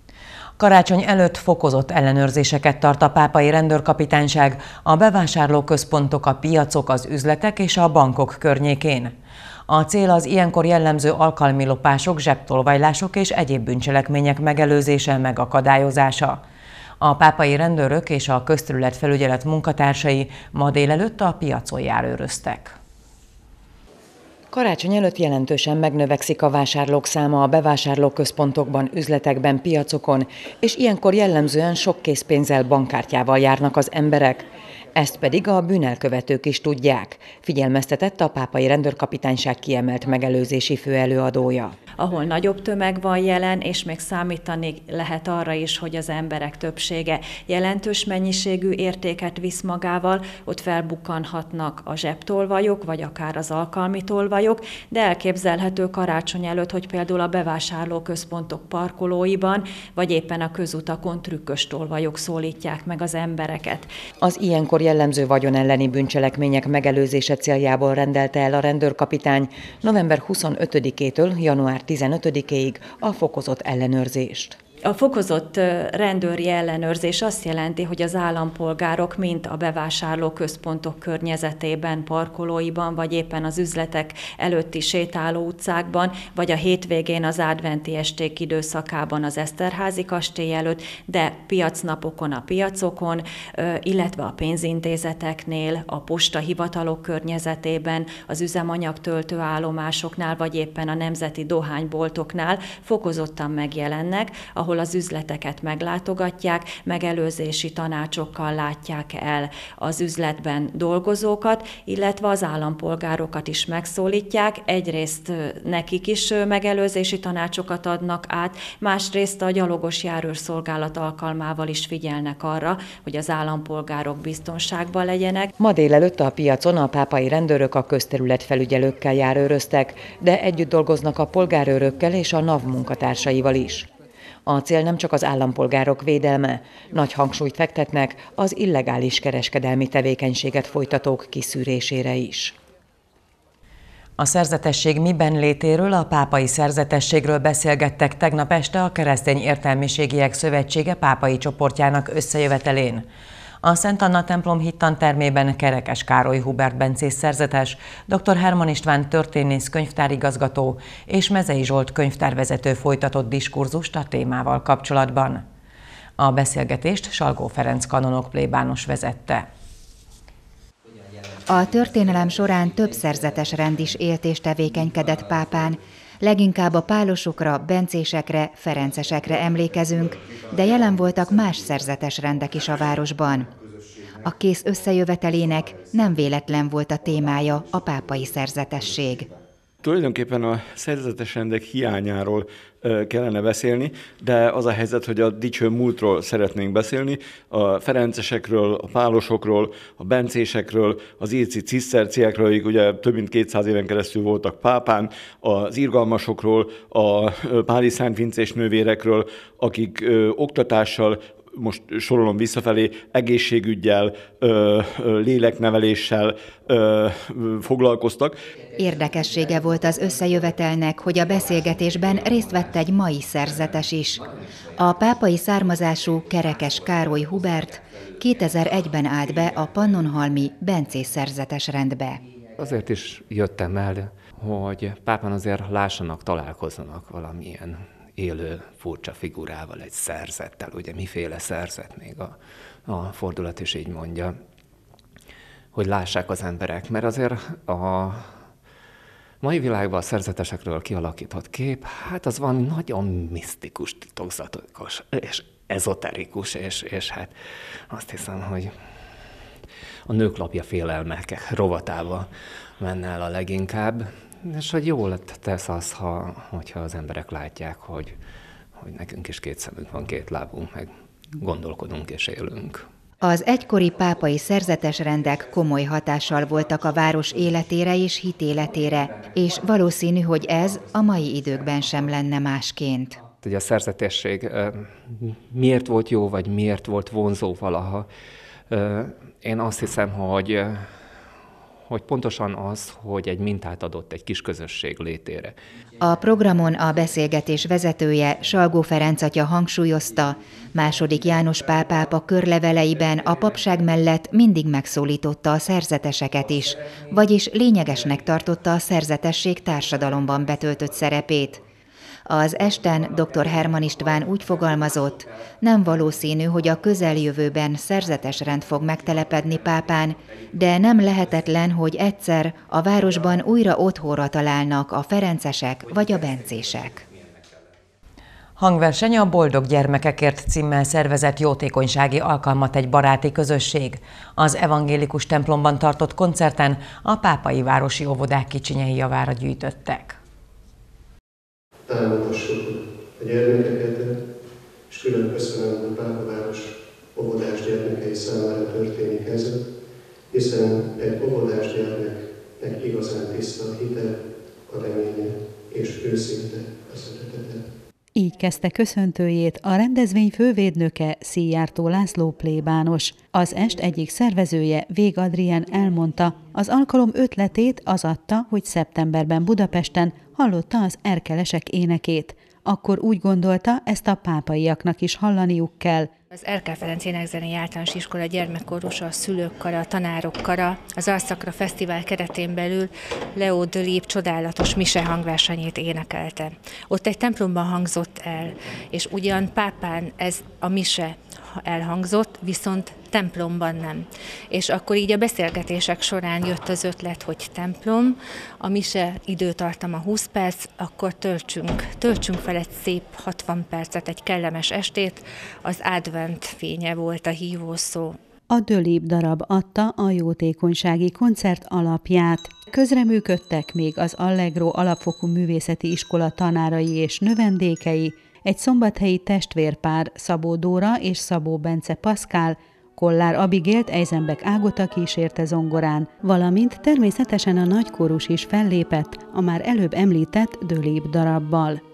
Karácsony előtt fokozott ellenőrzéseket tart a pápai rendőrkapitányság a bevásárlóközpontok, a piacok, az üzletek és a bankok környékén. A cél az ilyenkor jellemző alkalmi lopások, zsebtolvajlások és egyéb bűncselekmények megelőzése, megakadályozása. A pápai rendőrök és a közterület felügyelet munkatársai ma délelőtt a piacon járőröztek. Karácsony előtt jelentősen megnövekszik a vásárlók száma a bevásárlóközpontokban, üzletekben, piacokon, és ilyenkor jellemzően sok készpénzzel, bankkártyával járnak az emberek. Ezt pedig a bűnelkövetők is tudják, figyelmeztetett a pápai rendőrkapitányság kiemelt megelőzési főelőadója ahol nagyobb tömeg van jelen, és még számítani lehet arra is, hogy az emberek többsége jelentős mennyiségű értéket visz magával, ott felbukkanhatnak a zsebtolvajok, vagy akár az alkalmi tolvajok, de elképzelhető karácsony előtt, hogy például a bevásárlóközpontok parkolóiban, vagy éppen a közutakon trükkös tolvajok szólítják meg az embereket. Az ilyenkor jellemző vagyon elleni bűncselekmények megelőzése céljából rendelte el a rendőrkapitány november 25-től január 15-ig a fokozott ellenőrzést. A fokozott rendőri ellenőrzés azt jelenti, hogy az állampolgárok mind a bevásárló központok környezetében, parkolóiban, vagy éppen az üzletek előtti sétáló utcákban, vagy a hétvégén az adventi esték időszakában az Eszterházi kastély előtt, de piacnapokon a piacokon, illetve a pénzintézeteknél, a postahivatalok környezetében, az üzemanyag töltőállomásoknál, vagy éppen a nemzeti dohányboltoknál fokozottan megjelennek, az üzleteket meglátogatják, megelőzési tanácsokkal látják el az üzletben dolgozókat, illetve az állampolgárokat is megszólítják. Egyrészt nekik is megelőzési tanácsokat adnak át, másrészt a gyalogos járőrszolgálat alkalmával is figyelnek arra, hogy az állampolgárok biztonságban legyenek. Ma délelőtt a piacon a pápai rendőrök a közterület felügyelőkkel járőröztek, de együtt dolgoznak a polgárőrökkel és a NAV munkatársaival is. A cél nem csak az állampolgárok védelme, nagy hangsúlyt fektetnek az illegális kereskedelmi tevékenységet folytatók kiszűrésére is. A szerzetesség miben létéről, a pápai szerzetességről beszélgettek tegnap este a Keresztény Értelmiségiek Szövetsége pápai csoportjának összejövetelén. A Szent Anna templom hittantermében Kerekes Károly Hubert Bencés szerzetes, dr. Herman István történész könyvtárigazgató és Mezei Zsolt könyvtárvezető folytatott diskurzust a témával kapcsolatban. A beszélgetést Salgó Ferenc kanonok plébános vezette. A történelem során több szerzetes rend is élt és tevékenykedett pápán, Leginkább a pálosokra, bencésekre, ferencesekre emlékezünk, de jelen voltak más szerzetes rendek is a városban. A kész összejövetelének nem véletlen volt a témája a pápai szerzetesség. Tulajdonképpen a szerzetes rendek hiányáról kellene beszélni, de az a helyzet, hogy a dicső múltról szeretnénk beszélni, a ferencesekről, a pálosokról, a bencésekről, az írci ciszterciekről, akik ugye több mint 200 éven keresztül voltak pápán, az irgalmasokról, a páli szentvincés nővérekről, akik oktatással, most sorolom visszafelé, egészségügyel, ö, ö, lélekneveléssel ö, foglalkoztak. Érdekessége volt az összejövetelnek, hogy a beszélgetésben részt vett egy mai szerzetes is. A pápai származású Kerekes Károly Hubert 2001-ben állt be a Pannonhalmi Bencés szerzetes rendbe. Azért is jöttem el, hogy pápán azért lássanak, találkozzanak valamilyen élő, furcsa figurával, egy szerzettel, ugye miféle szerzet még a, a fordulat is így mondja, hogy lássák az emberek, mert azért a mai világban a szerzetesekről kialakított kép, hát az van nagyon misztikus, titokzatos és ezoterikus, és, és hát azt hiszem, hogy a nők lapja félelmek rovatába menne el a leginkább, és hogy jól tesz az, ha, hogyha az emberek látják, hogy, hogy nekünk is két szemünk van, két lábunk, meg gondolkodunk és élünk. Az egykori pápai szerzetes rendek komoly hatással voltak a város életére és hitéletére, és valószínű, hogy ez a mai időkben sem lenne másként. Ugye a szerzetesség miért volt jó, vagy miért volt vonzó valaha? Én azt hiszem, hogy hogy pontosan az, hogy egy mintát adott egy kis közösség létére. A programon a beszélgetés vezetője Salgó Ferenc atya hangsúlyozta, második János Pál pápa körleveleiben a papság mellett mindig megszólította a szerzeteseket is, vagyis lényegesnek tartotta a szerzetesség társadalomban betöltött szerepét. Az esten dr. Herman István úgy fogalmazott, nem valószínű, hogy a közeljövőben szerzetes rend fog megtelepedni pápán, de nem lehetetlen, hogy egyszer a városban újra otthonra találnak a ferencesek vagy a bencések. Hangverseny a Boldog Gyermekekért címmel szervezett jótékonysági alkalmat egy baráti közösség. Az evangélikus templomban tartott koncerten a pápai városi óvodák kicsinyei javára gyűjtöttek támogassuk a gyermekeket, és külön köszönöm, hogy Pápaváros óvodás gyermekei számára történik ez, hiszen egy óvodás gyermeknek igazán tiszta a hite, a reménye és őszinte a szeretete. Így kezdte köszöntőjét a rendezvény fővédnöke Szijjártó László plébános. Az est egyik szervezője, Vég Adrien elmondta, az alkalom ötletét az adta, hogy szeptemberben Budapesten hallotta az erkelesek énekét. Akkor úgy gondolta, ezt a pápaiaknak is hallaniuk kell. Az Erkel Ferenc Énekzenei Általános Iskola gyermekkorusa, a szülők kara, a tanárok kara, az Arszakra Fesztivál keretén belül Leo Dölép csodálatos mise hangversenyét énekelte. Ott egy templomban hangzott el, és ugyan pápán ez a mise elhangzott, viszont templomban nem. És akkor így a beszélgetések során jött az ötlet, hogy templom, a mise időtartama 20 perc, akkor töltsünk, töltsünk fel egy szép 60 percet, egy kellemes estét, az advent fénye volt a hívószó. A Dölép darab adta a jótékonysági koncert alapját. Közreműködtek még az Allegro alapfokú művészeti iskola tanárai és növendékei, egy szombathelyi testvérpár Szabó Dóra és Szabó Bence Paszkál, Kollár Abigélt Eisenbeck Ágota kísérte zongorán, valamint természetesen a nagykórus is fellépett a már előbb említett Dölép darabbal.